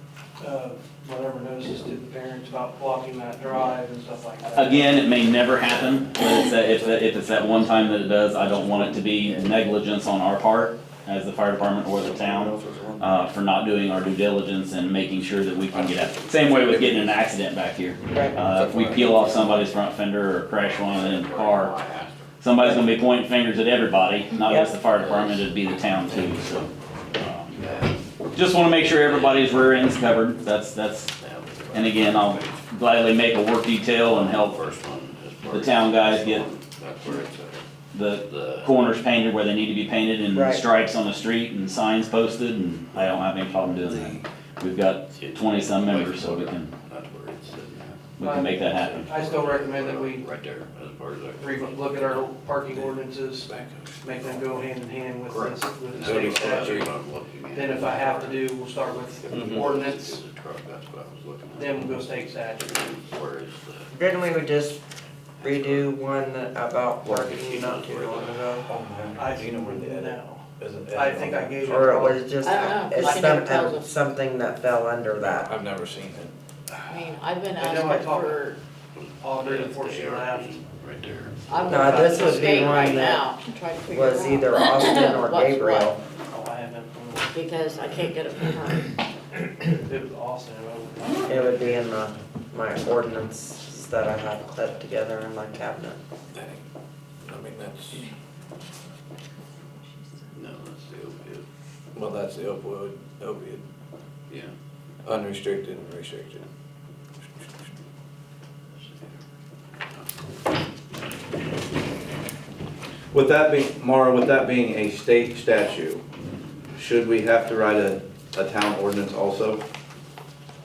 uh, whatever notices to the parents about blocking that drive and stuff like that. again, it may never happen, but it's that, if, that- if it's that one time that it does, I don't want it to be negligence on our part as the fire department or the town. uh, for not doing our due diligence and making sure that we can get out. Same way with getting in an accident back here. Right. Uh, if we peel off somebody's front fender or crash one in the car, somebody's gonna be pointing fingers at everybody, not just the fire department, it'd be the town too, so. um, Just wanna make sure everybody's rear end's covered, that's, that's, and again, I'll gladly make a work detail and help First one. is where The it's- town guys get- That's where it's, uh, the the, corners painted where they need to be painted and Right. stripes on the street and signs posted, and I don't have any problem doing that. We've got twenty-some members, so we can that's where it's sitting at. We can make that happen. I still recommend that we Right there, as far as that. re- look at our parking ordinances, Back make them go hand in hand with this, with the up. state statute. Then Then if I have to do, we'll start with ordinance, The truck, that's what I was looking at. then we'll go state statute. Where is the? Didn't we just redo one that- about parking not too long ago? I, no, I think I gave you. Or it was just, I don't know, it's I never tells something, us. something that fell under that. I've never seen it. I mean, I've been I know I asking talked- for, All day enforcement hours. Right there. I'm No, going this to would the be state one right that now to try to figure out. Was either Austin or what's what, Gabriel. Oh, I haven't, Because I can't get it from her. it was awesome. It would be in the, my ordinances that I have clipped together in my cabinet. I mean, that's, No, that's the opioid, well, that's the opioid, opioid, yeah. unrestricted and restricted. With that being, Mara, with that being a state statute, should we have to write a, a town ordinance also?